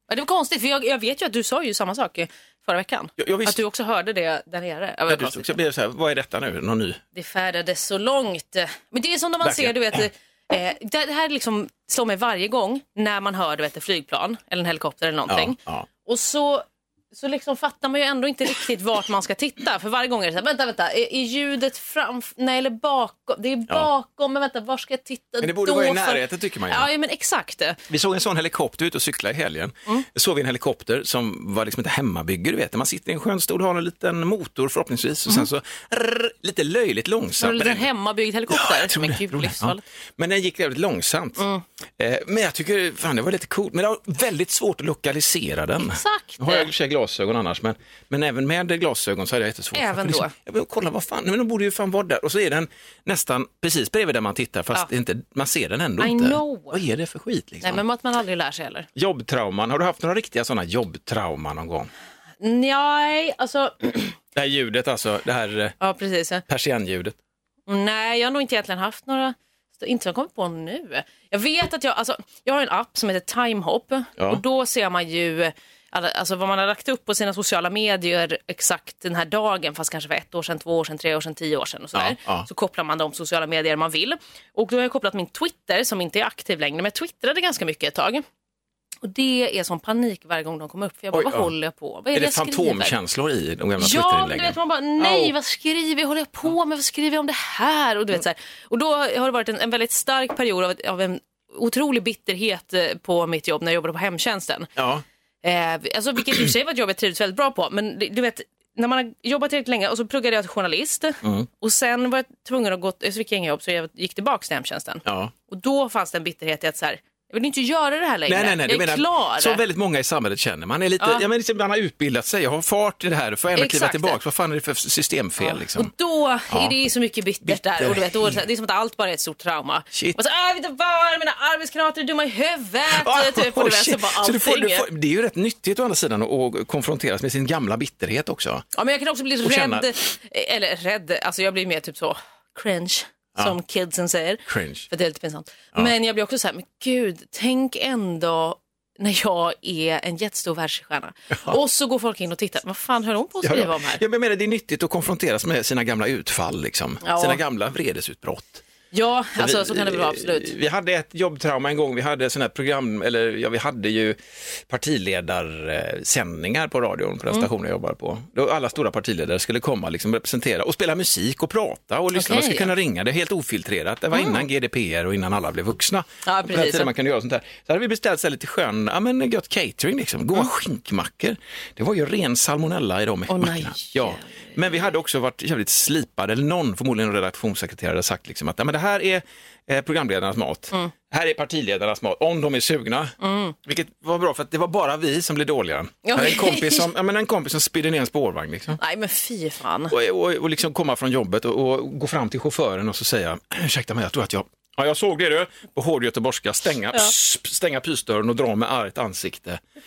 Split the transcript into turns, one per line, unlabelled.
Ja, det var konstigt, för jag, jag vet ju att du sa ju samma sak eh, förra veckan.
Ja, ja, visst.
att du också hörde det där nere. Ja, vad
Ja, du,
konstigt.
så blir det så här, vad är detta nu? Någon ny?
det färdades så långt. Men det är som när man
Verkligen.
ser, du vet, eh, det det här liksom slår mig varje gång när man hör du vet, ett flygplan eller en helikopter eller någonting.
ja.
Och så, så liksom fattar man ju ändå inte riktigt vart man ska titta. För varje gång är det så här, vänta, vänta, är, är ljudet framför, nej eller bakom, det är bakom, men vänta, var ska jag titta
Men det borde
då?
vara i
för-
närheten, tycker man ju.
Ja, ja, men exakt.
Vi såg en sån helikopter ute och cykla i helgen.
Mm.
Såg vi en helikopter som var liksom ett hemmabygge, du vet. Man sitter i en skön stol och har en liten motor förhoppningsvis och sen så rrr, lite löjligt
Så Mm. en
långsamt. Men
liten
den-
hemmabyggd helikopter.
Jag tror
men
det,
gud,
tror det.
livsfarligt. Mm.
Ja. Men den gick jävligt långsamt. Eh, Men jag tycker fan, det var lite coolt. Men det var väldigt svårt att lokalisera den.
Exakt.
Nu har jag i och för sig glasögon annars, men, men även med glasögon så hade jag jättesvårt.
Även
För liksom-
då?
jag bara, kolla vad fan, men de borde ju fan vara där. Och så är den nästan precis bredvid där man tittar, fast
Ja.
det är inte, man ser den ändå
I
inte.
know.
Vad är det för skit liksom?
Nej, men att man aldrig lär sig heller.
Jobbtrauman, har du haft några riktiga sådana jobbtrauman någon gång?
Nej, alltså,
Det här ljudet alltså, det här eh,
ja precis.
persiennljudet.
Nej, jag har nog inte egentligen haft några, inte som jag kommer på nu. Jag vet att jag, alltså, jag har en app som heter Timehop
Ja.
och då ser man ju alla- alltså, vad man har lagt upp på sina sociala medier exakt den här dagen, fast kanske för ett år sedan, två år sedan, tre år sedan, tio år sedan och sådär.
Ja, ja.
Så kopplar man de sociala medier man vill. Och då har jag kopplat min Twitter, som inte är aktiv längre, men jag twittrade ganska mycket ett tag. Och det är som panik varje gång de kommer upp, för jag bara,
Oj,
vad
ja.
håller jag på? Vad är,
Är det
det jag skriver?
fantomkänslor i de gamla
Ja, men du
Twitterinläggen?
vet man bara, nej
Au.
vad skriver jag, håller jag på med, vad skriver jag om det här? Och, du vet, så här. och då har det varit en, en väldigt stark period av, ett- av en otrolig bitterhet eh, på mitt jobb när jag jobbade på hemtjänsten.
Ja,
Eh, alltså, vilket i och för sig var ett jobb jag trivdes väldigt bra på, men det- du vet, när man har jobbat tillräckligt länge och så pluggade jag till journalist
Mm.
och sen var jag tvungen att gå, så fick jag inga jobb så jag gick tillbaka till hemtjänsten.
ja.
Och då fanns det en bitterhet i att så här, jag vill inte göra det här längre,
Nej, nej, nej.
jag är
Du menar,
klar.
Så väldigt många i samhället känner. Man är lite,
Ja.
ja. men liksom, man har utbildat sig, jag har fart i det här, får jag ändå kliva
Exakt.
tillbaka. Vad fan är det för systemfel? Liksom?
Och då
Ja.
är det så mycket bittert där. Och du vet, då, är det så här- det är som att allt bara är ett stort trauma.
Shit.
Och så, "Ah, jag vet inte vad, mina arbetskamrater är dumma i huvudet. typ, och du vet, så
Ah, shit.
bara
Så
allting.
du får, du får, det är ju rätt nyttigt å andra sidan att- att konfronteras med sin gamla bitterhet också.
Ja, men jag kan också bli rädd.
känna-
Eller rädd, alltså jag blir mer typ så cringe. Som kidsen säger.
Cringe.
För det är lite pinsamt. Men jag blir också så här, men gud, tänk ändå när jag är en jättestor världsstjärna. Och så går folk in och tittar, vad fan höll hon på att
Ja,
skriva
ja.
om här?
Ja, men jag menar, det är nyttigt att konfronteras med sina gamla utfall, liksom.
Ja.
sina gamla vredesutbrott.
Ja,
Men
alltså
vi- eh,
så kan det väl vara absolut.
Vi hade ett jobbtrauma en gång, vi hade sån här program, eller ja, vi hade ju partiledarsändningar på radion på den
Mm.
stationen jag jobbar på. Då alla stora partiledare skulle komma liksom representera och spela musik och prata och lyssna.
Okej. Mm.
De skulle kunna ringa, det är helt ofiltrerat. Det var innan GDPR och innan alla blev vuxna.
Ja,
Och På den
precis.
tiden man kunde göra sånt här. Så hade vi beställt så här lite skön, ja men gött catering liksom,
Mm.
goda skinkmackor. Det var ju ren salmonella i de
Åh, nej.
mackorna. Ja. Men vi hade också varit jävligt slipade, eller någon, förmodligen en redaktionssekreterare, hade sagt liksom att "Nej, men det här är eh, programledarnas mat.
Mm.
Det här är partiledarnas mat, om de är sugna. Vilket var bra för att det var bara vi som blev dåliga. Jag hade En, kompis som, ja, men en kompis som spydde ner en spårvagn. Liksom.
Nej men fy fan.
Och, och, och liksom komma från jobbet och, och gå fram till chauffören och så säga, ursäkta mig, jag tror att jag Ja, jag såg det du, på hård göteborgska, stänga, pss, stänga pysdörren och dra med argt ansikte